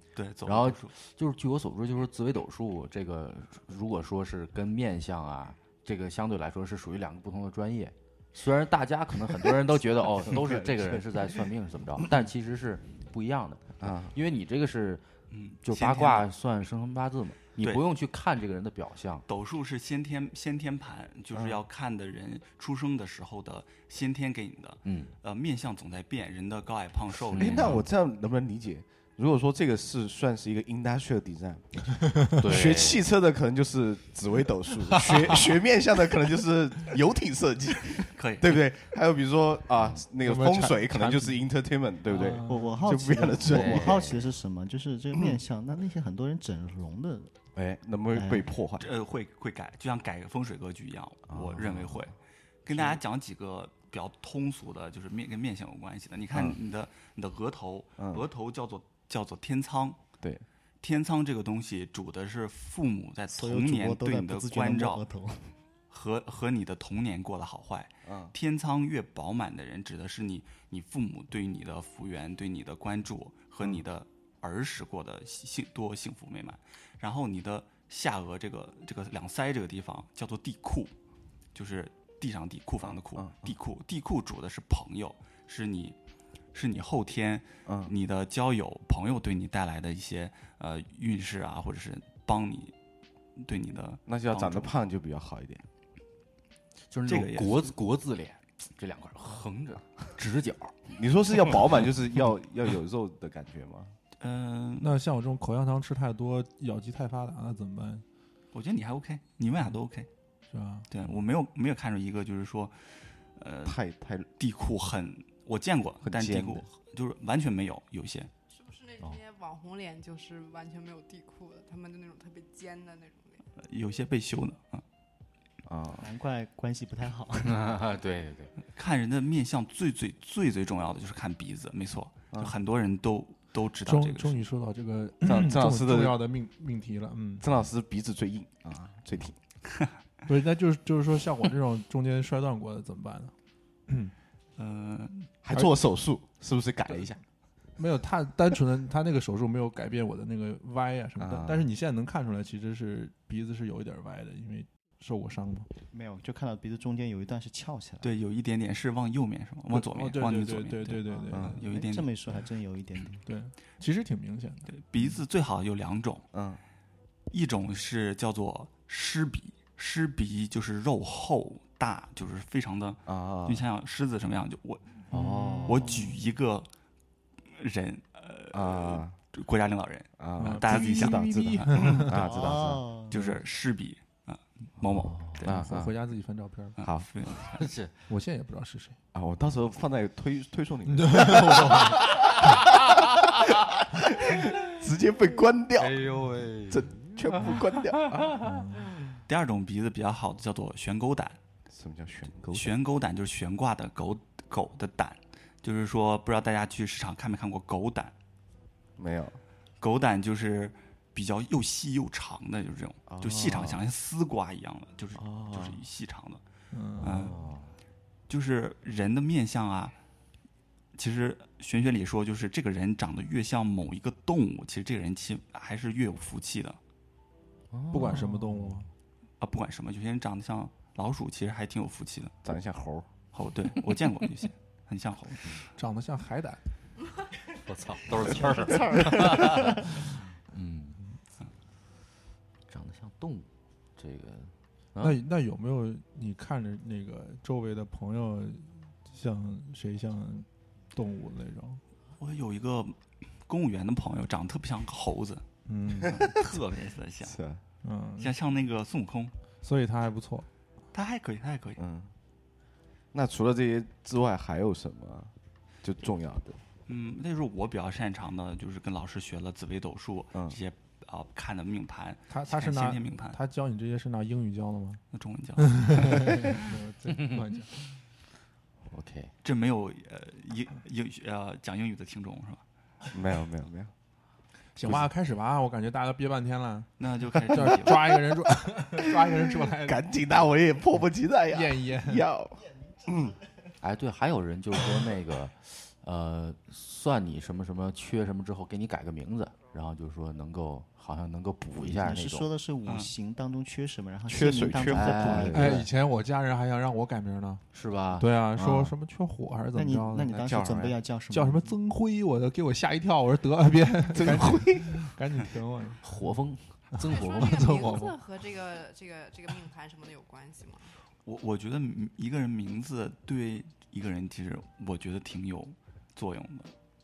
对，走然后手术就是据我所知，就是紫微斗数这个，如果说是跟面相啊，这个相对来说是属于两个不同的专业。虽然大家可能很多人都觉得哦，都是这个人是在算命是怎么着，但其实是不一样的，啊，因为你这个是嗯，就先八天卦算生辰八字嘛，你对不用去看这个人的表象。斗数是先天先天盘，嗯就是要看的人出生的时候的先天给你的。嗯，呃，面相总在变，人的高矮胖瘦。嗯哎脸，那上我这样能不能理解？如果说这个是算是一个 industrial design，对，学汽车的可能就是紫微斗数，学学面向的可能就是游艇设计，可以，对不对？还有比如说啊，那个有没有风水可产能就是 entertainment，对不对？啊我我好就奇不一样的的专我我业好奇的是什么？就是这个面相，那那些很多人整容的，哎，能不能被破坏？呃，会会改，就像改风水格局一样，我认为哦会。跟大家讲几个比较通俗的，就是面跟面相有关系的。你看嗯你的、你的额头，额头叫做叫做天仓，对，天仓这个东西主的是父母在所有童主年播都对在你不的自觉地关摸照额头。和和你的童年过得好坏。嗯天仓越饱满的人，指的是你你父母对你的福缘、对你的关注嗯和你的儿时过得幸幸多幸福美满。然后你的下颚这个这个两腮这个地方叫做地库，就是地上地库房的库嗯，地库地库主的是朋友，是你是你后天嗯你的交友朋友对你带来的一些呃运势啊，或者是帮你对你的那就要长帮得助胖就比较好一点。就是这那个也种国字国字脸，这两块横着直角，你说是要饱满，就是要要有肉的感觉吗？嗯、那像我这种口香糖吃太多，咬肌太发达，那怎么办？我觉得你还 OK，你们俩都 OK。是吧？对我没有没有看出一个就是说，呃，太太地库很我见过很，但是地尖库的就是完全没有，有些是不是那些网红脸就是完全没有地库的，他们就那种特别尖的那种 脸？呃有些被修的啊。啊，难怪关系不太好。对对对，看人的面相最最最最重要的就是看鼻子，没错，就很多人都都知道这终个终事。于说到这个啊郑郑老师重重的要的命命题了， 嗯，郑老师鼻子最硬啊，最挺。不是，那就是就是说，像我这种中间摔断过的怎么办呢？呃，还做手术，是不是改了一下？没有，他单纯的他那个手术没有改变我的那个歪啊什么的，啊但是你现在能看出来，其实是鼻子是有一点歪的，因为受过伤嘛，没有，就看到鼻子中间有一段是翘起来。对，有一点点是往右面是吗？往左面哦，对往对你左对面，对对对对啊嗯有一哎点这点。么一说，还真有一点点。对，其实挺明显的。对，鼻子最好有两种，嗯一种是叫做湿鼻，湿鼻就是肉厚大，就是非常的，啊你想想狮子什么样？就我哦我举一个人，啊国家领导人，嗯啊，大家自己想知道知道啊，知道知道。哦，就是嗯施比啊某某，对啊回回家自己翻照片儿吧，嗯好对是我现在也不知道是 谁。啊，我到时候放在推推送里面，直接被关哎掉，呦喂这全部关 掉。第二种鼻子比较好的叫做悬钩胆，什么叫选钩？悬钩胆就是悬挂的狗狗的胆，就是说不知道大家去市场看没看过狗胆，没有狗胆就是比较又细又长的，就是这种，就细哦哦长，像像丝瓜一样的，就是就是细长的，嗯，哦嗯，就是人的面相啊。其实玄学里说，就是这个人长得越像某一个动物，其实这个人其实还是越有福气的。不管什么动物，啊，不管什么，有些人长得像老鼠，其实还挺有福气的。长得像猴儿，猴，对我见过有些 很像猴。长得像海胆，我操，都是刺儿， 刺儿。 嗯，长得像动物，这个啊那那有没有你看着那个周围的朋友像谁像动物的那种？我有一个公务员的朋友长得特别像猴子，嗯 特别特别像，是啊，嗯， 像像那个孙悟空，所以他还不错。他还可以，他还可以。嗯。那除了这些之外，还有什么就重要 的？嗯，那就是我比较擅长的，就是跟老师学了紫微斗数、嗯这些啊、看的命盘，他他是看先拿天命盘，他教你这些是拿英语教的 吗？那中文讲，这乱讲 OK，这没有呃英英呃讲英语的听众是吧？没有，没有，没有。行吧，开始吧，我感觉大家都憋半天了，那就开始这儿抓一个人出， 抓一个人出来赶紧的，我也迫不及待呀！验一验。要 哎对，还有人就说那个，呃，算你什么什么缺什么之后，给你改个名字，然后就说能够好像能够补一下你那是种说。的是五行当中缺什么，然后缺姓水名当缺中再火补一个。哎，以前我家人还想让我改名呢，是吧？对啊，嗯说什么缺火还是怎那么你着的，那你当时哎叫什准么备呀要叫什么？叫什么？曾辉，我都给我吓一跳，我说得别曾辉，赶紧停我。火风，所曾 以火说风，这曾个火名凤字和这个这个这个命盘什么的有关系吗？我我觉得名一个人名字对一个人，其实我觉得挺有作用的。